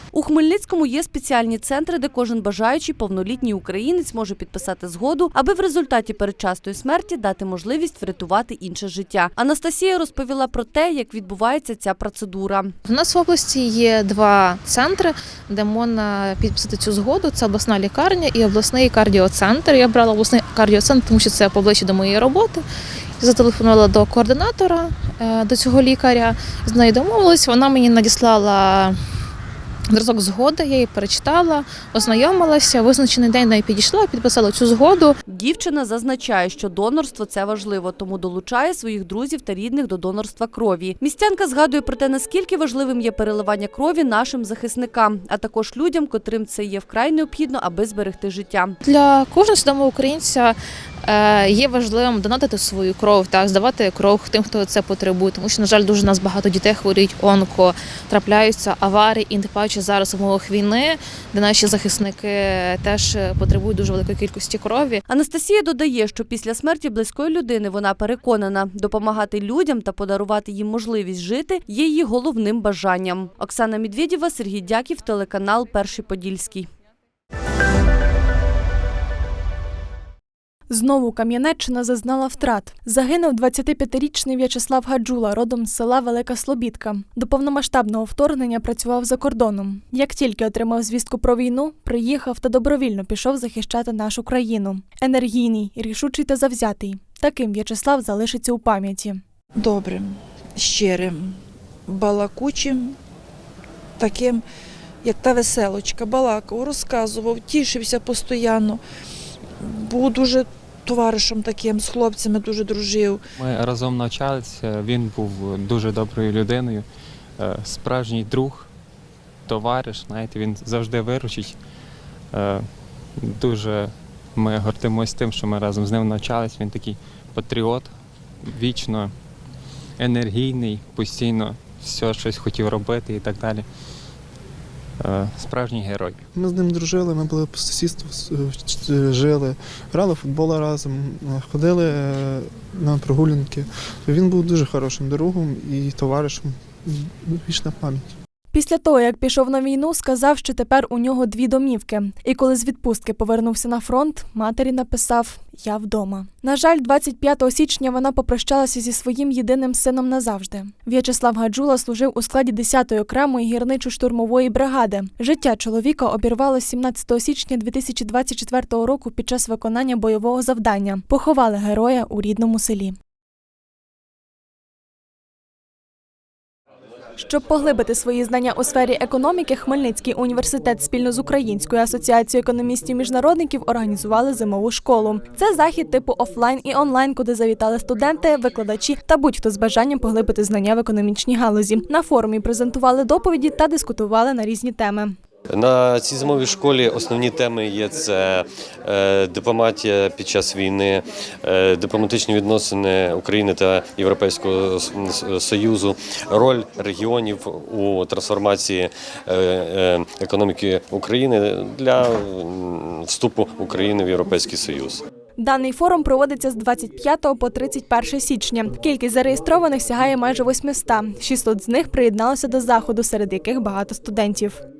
У Хмельницькому є спеціальні центри, де кожен бажаючий повнолітній українець може підписати згоду, аби в результаті передчасної смерті дати можливість врятувати інше життя. Анастасія розповіла про те, як відбувається ця процедура. У нас в області є два центри, де можна підписати цю згоду. Це обласна лікарня і обласний кардіоцентр. Я брала обласний кардіоцентр, тому що це поближче до моєї роботи. Зателефонувала до координатора е, до цього лікаря. З нею домовилась. Вона мені надіслала зразок згоди, я її перечитала, ознайомилася. Визначений день неї підійшла, підписала цю згоду. Дівчина зазначає, що донорство це важливо, тому долучає своїх друзів та рідних до донорства крові. Містянка згадує про те, наскільки важливим є переливання крові нашим захисникам, а також людям, котрим це є вкрай необхідно, аби зберегти життя. Для кожного свідомого українця є важливим донатити свою кров, так здавати кров тим, хто це потребує. Тому що, на жаль, дуже у нас багато дітей хворіють онко, трапляються аварії, і тим паче зараз в умовах війни, де наші захисники теж потребують дуже великої кількості крові. Анастасія додає, що після смерті близької людини вона переконана, допомагати людям та подарувати їм можливість жити є її головним бажанням. Оксана Медведєва, Сергій Дяків, телеканал Перший Подільський. Знову Кам'янеччина зазнала втрат. Загинув 25-річний В'ячеслав Гаджула, родом з села Велика Слобідка. До повномасштабного вторгнення працював за кордоном. Як тільки отримав звістку про війну, приїхав та добровільно пішов захищати нашу країну. Енергійний, рішучий та завзятий. Таким В'ячеслав залишиться у пам'яті. добрим, щирим, балакучим, таким, як та веселочка, балакав, розказував, тішився постійно. Був дуже товаришем таким, з хлопцями дуже дружив. Ми разом навчалися. Він був дуже доброю людиною, е, справжній друг, товариш. Знаєте, він завжди виручить. Е, Дуже ми гордимося тим, що ми разом з ним навчались. Він такий патріот, вічно енергійний, постійно все щось хотів робити і так далі. Е, Справжній герой. Ми з ним дружили, ми були по сусідству е, жили, грали в футбол разом, е, ходили е, на прогулянки. Він був дуже хорошим другом і товаришем. Вічна пам'ять. Після того, як пішов на війну, сказав, що тепер у нього дві домівки. І коли з відпустки повернувся на фронт, матері написав Я вдома. На жаль, 25 січня вона попрощалася зі своїм єдиним сином назавжди. В'ячеслав Гаджула служив у складі 10-ї окремої гірничо-штурмової бригади. Життя чоловіка обірвало 17 січня 2024 року під час виконання бойового завдання. Поховали героя у рідному селі. Щоб поглибити свої знання у сфері економіки, Хмельницький університет спільно з Українською асоціацією економістів-міжнародників організували зимову школу. Це захід типу офлайн і онлайн, куди завітали студенти, викладачі та будь-хто з бажанням поглибити знання в економічній галузі. На форумі презентували доповіді та дискутували на різні теми. На цій зимовій школі основні теми є це е, дипломатія під час війни, е, дипломатичні відносини України та Європейського Союзу, роль регіонів у трансформації е, економіки України для вступу України в Європейський Союз. Даний форум проводиться з 25 по 31 січня. Кількість зареєстрованих сягає майже 800. 600 з них приєдналося до заходу, серед яких багато студентів.